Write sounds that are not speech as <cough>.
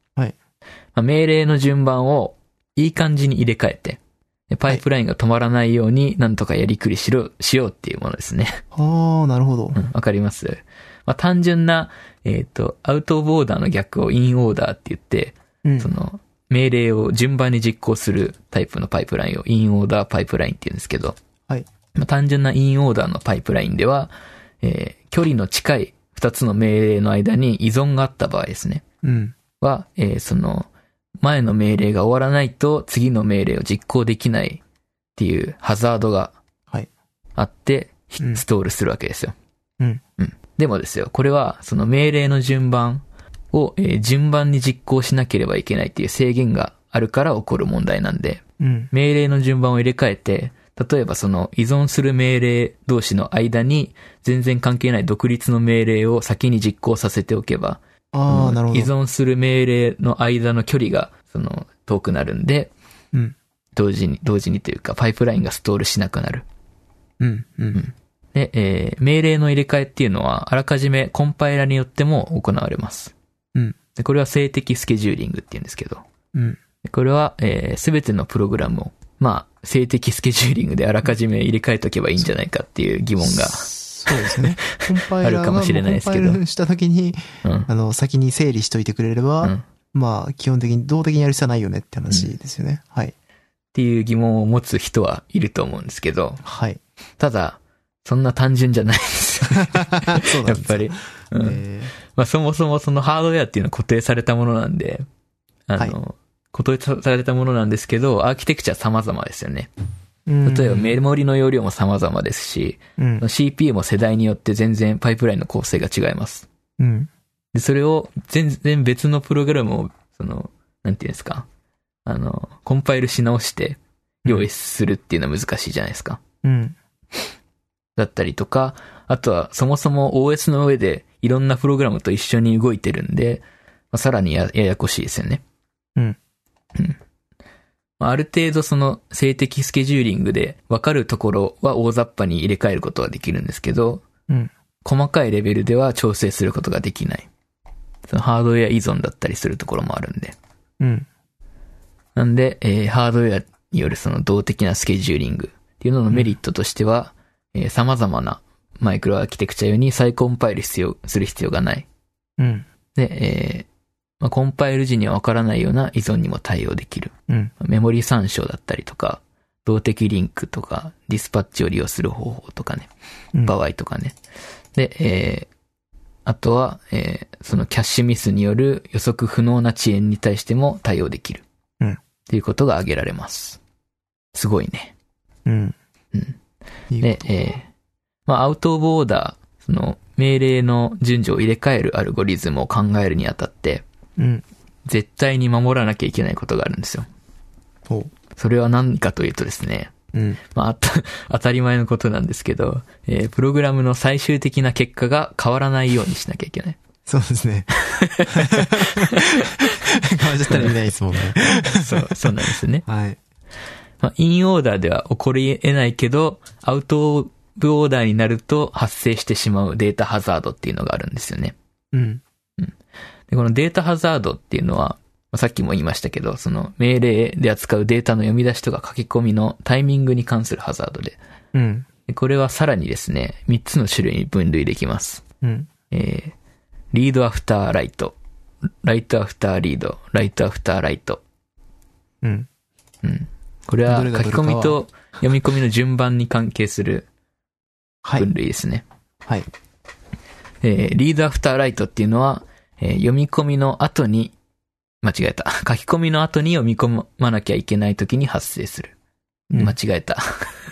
はいまあ命令の順番をいい感じに入れ替えて、でパイプラインが止まらないようになんとかやりくりしろ、しようっていうものですね。はあ、なるほどう。 <laughs> んわかります。まあ、単純な、えっ、と、アウトボーダーの逆をインオーダーって言って、うんそ。の、命令を順番に実行するタイプのパイプラインをインオーダーパイプラインって言うんですけど、はいまあ、単純なインオーダーのパイプラインでは、えー距離の近い2つの命令の間に依存があった場合ですね。うん。は、えーその、前の命令が終わらないと次の命令を実行できないっていうハザードがはいあって、ひうんストールするわけですよ。うん。でもですよ、これはその命令の順番を、えー順番に実行しなければいけないっていう制限があるから起こる問題なんで、うん。命令の順番を入れ替えて、例えばその依存する命令同士の間に全然関係ない独立の命令を先に実行させておけば、あうあ、んなるほど。依存する命令の間の距離が、その、遠くなるんで、うん同時に、同時にというか、パイプラインがストールしなくなる。うん。うん。で、えー命令の入れ替えっていうのは、あらかじめコンパイラによっても行われます。うんで、これは静的スケジューリングって言うんですけど、うん。でこれは、えすべてのプログラムを、まあ、静的スケジューリングであらかじめ入れ替えとけばいいんじゃないかっていう疑問そうです <laughs> ね。コンパイラーあるかもしれないですけどはコンパイルしたときに、が。うん。あの、先に整理しといてくれれば、うんっまあ、基本的に、動的にやる必要はないよねって話ですよね。はい。ていう疑問を持つ人はいると思うんですけど、 <laughs> はい。ただ、そんな単純じゃないんですよそうなやんでっすぱよ。り。うんえまあそもそもそのハードウェアっていうのは固定されたものなんで、あの、はい固定されたものなんですけど、アーキテクチャ様々ですよね。ー例えばメル。モリの容量も様々ですし、うん。 CPU も世代によって全然パイプラインの構成が違います。うん。で、それを全然別のプログラムを、その、なんていうんですか、あの、コンパイルし直して用意するっていうのは難しいじゃないですか。うん。だったりとか、あとはそもそも OS の上でいろんなプログラムと一緒に動いてるんで、まあ、さらにやややこしいですよね。うん。うん。まあある程度その性的スケジューリングで分かるところは大雑把に入れ替えることはできるんですけど、うん細かいレベルでは調整することができない。そのハードウェア依存だったりするところもあるんで。うん。なんで、えーハードウェアによるその動的なスケジューリングっていうののメリットとしては、えー様々なマイクロアーキテクチャ用に再コンパイル必要、する必要がない。うん。で、えーまあ、コンパイル時にはわからないような依存にも対応できる。うん。メモリ参照だったりとか、動的リンクとか、ディスパッチを利用する方法とかね、うん場合とかね。で、えーあとは、えーそのキャッシュミスによる予測不能な遅延に対しても対応できる。うんっていうことが挙げられます。すごいね。うん。うんいいでこ、とえーまあ、アウトオブオーダー、その、命令の順序を入れ替えるアルゴリズムを考えるにあたって、うん。絶対に守らなきゃいけないことがあるんですよ。ほそれは何かというとですね、う。うん。まあ、あた <laughs> 当たり前のことなんですけど、えープログラムの最終的な結果が変わらないようにしなきゃいけない。そうです <laughs> ね。変わっちゃったら見ないですもんね。そう、そうなんですね。はい。まあ、インオーダーでは起こり得ないけど、アウトオブオーダーになると発生してしまうデータハザードっていうのがあるんですよね。うん。でこのデータハザードっていうのは、まあさっきも言いましたけど、その命令で扱うデータの読み出しとか書き込みのタイミングに関するハザードで、うん。でこれはさらにですね、3つの種類に分類できます。うん。えー、リードアフターライト、ライトアフターリード、ライトアフターライト。うん。うん。これはどれ書きがどれか込はみと読み込みの順番に関係するはい分。類ですね。はい。えーリードアフターライトっていうのは、えー読み込みの後に、間違えた。 <laughs> 書き込みの後に読み込まなきゃいけない時に発生する。うん間違えた。 <laughs>